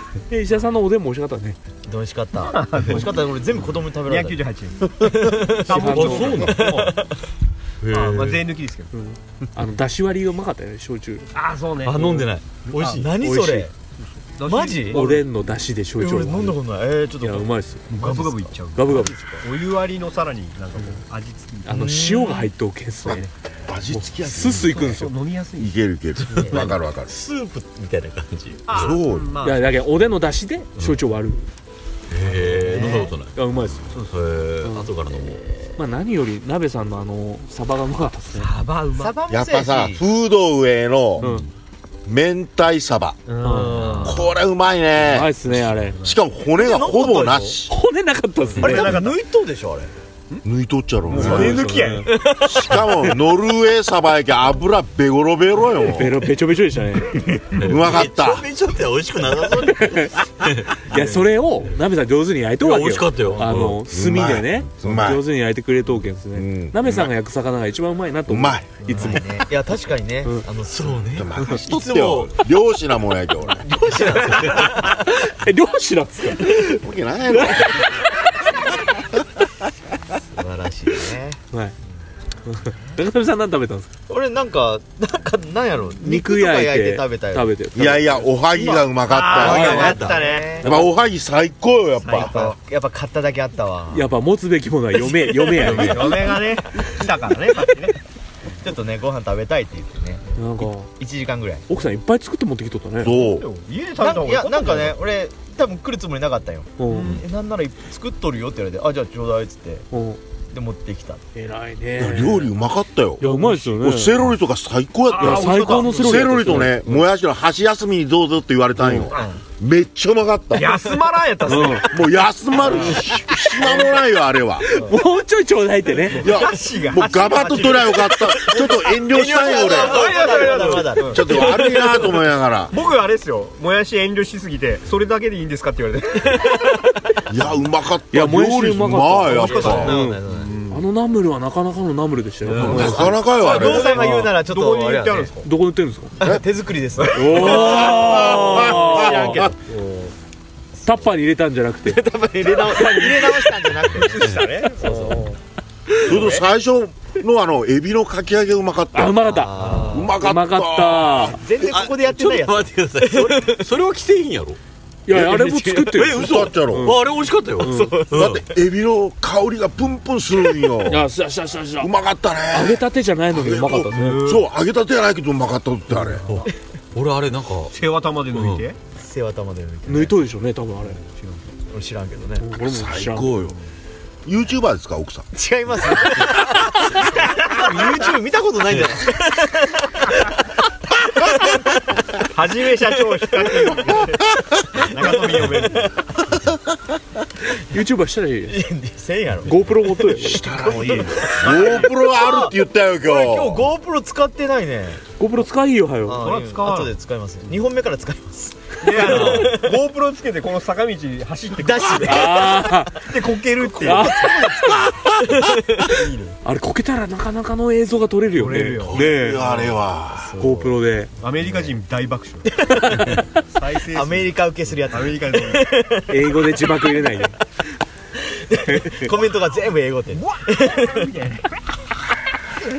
え石田さんのおでんも美味しかったね美味しかった 美味しかった俺全部子供に食べられた298円市販のなへーまあ税抜きですけどあのだし割りがうまかったよね焼酎ああそうねあ飲んでない美味しい何そ美味れマジおでんのだしで焼俺酎を飲んだことないえーちょっいやうとまいですよガブガブいっちゃうガブガブお湯割りのさらになんかもう味付きあの塩が入っておけんすね味付きやスッスいくんですそうよ飲みやすいいけるいけるわかるわかるスープみたいな感じあそうよまいやあだけどおでんのだしで焼酎割るへえ飲んだことないいやうまいですよへえ後から飲もうまあ何より鍋さんのあのサバがうまかったですねサバうまサバやもっそうぱやさしフードウェイうんのう明太サバまこれうまいいねっすねあれしかも骨がほぼなし骨なかったですねあれなんか抜いとうでしょあれ抜いとっちゃろう骨ね抜きやんしかもノルウェーサバやけ油ベゴロベロ ベよロべちょべちょでしたねうまかっためちゃめちゃって美味しくなさそうにいやそれを鍋さん上手に焼いとうわけいや美味しかったよあの炭でねうまい上手に焼いてくれとうけんですうねん鍋さんが焼く魚が一番うまいなとう思まいいつもいや確かにねうあのそうそう ね任しといっつてよも漁師なもんやけ俺わえ漁師なんですかけないやろ素晴らしいねはい 中谷さん何食べたんですか俺なんかなんかなんやろ肉とか焼いてて食べたよ食べていやいやおはぎがうまかあっあたよよーかったねやっぱおはぎ最高よやっ最ぱ高やっぱ買っただけあったわやっぱ持つべきものは嫁 嫁やね嫁がね来たからねさっきねちょっとねご飯食べたいって言ってねなんか1時間ぐらい奥さんいっぱい作って持ってきとったねそう家で食べたな方がんいやなんかね俺多分来るつもりなかったんようんえなんなら作っとるよって言われてあじゃあちょうだいっつってうんで持ってきた偉いいやね料理うまかったよいやうまいですよね俺セロリとか最高やっいたやよ最高のセロリセロリとねもやしの箸休みにどうぞって言われたんよめっちゃうまかった休まらんやったっすねもう休まる暇もないよあれはもうちょいちょうだいってねいや足がもうガバッと取りゃよかったちょっと遠慮したんよま俺だまだまだちょっと悪いなと思いながら僕あれですよもやし遠慮しすぎてそれだけでいいんですかって言われていやうまかったいやもやし料理うまかったうまいやっ美味しかぱっうんあのナムルはなかなかのナムルでしたようんなかなかよあれどうさんが言うならちょっとどこに言ってあるんですかどこ塗ってるんですかあれやね手作り ですおー知らんけどタッパーに入れたんじゃなくて多分入れ直入れ直したんじゃなくて そうそうそれと最初のあのエビのかき揚げうまかったあよううまかっまたかうまかったった全然ここでやってちょなっいやと待ってくださいそれそれは着ていいんやろいやあれも作ってるえ嘘だっちゃろああれ美味しかったよだってエビの香りがプンプンするんよいやしたしたしたしたうまかったね揚げたてじゃないのにうまかったですねそう揚げたてやないけどうまかったってあれ俺あれなんか 手は玉で抜いてつ背わたまで抜いて抜いとるでしょうね多分あれ俺知らんけどね俺も知ら最ん高よ YouTuber ですか奥さん違います YouTube 見たことないんじゃないはじめ社長ひかけ中富嫁 YouTuber したらいいよ せんやろ GoPro 持っとるよしたらいい GoPro あるって言ったよ今日今 GoPro 使ってないね GoPro 使いよはよそれは使わん後で使います2本目から使いますであの GoPro つけてこの坂道走ってダッシュであーでこけるっていうああれこけたらなかなかの映像が撮れるよね撮れるよね日えあれは GoPro でアメリカ人大爆 笑再生数アメリカ受けするやアつメリカ人英語で字幕入れないでコメントが全部英語って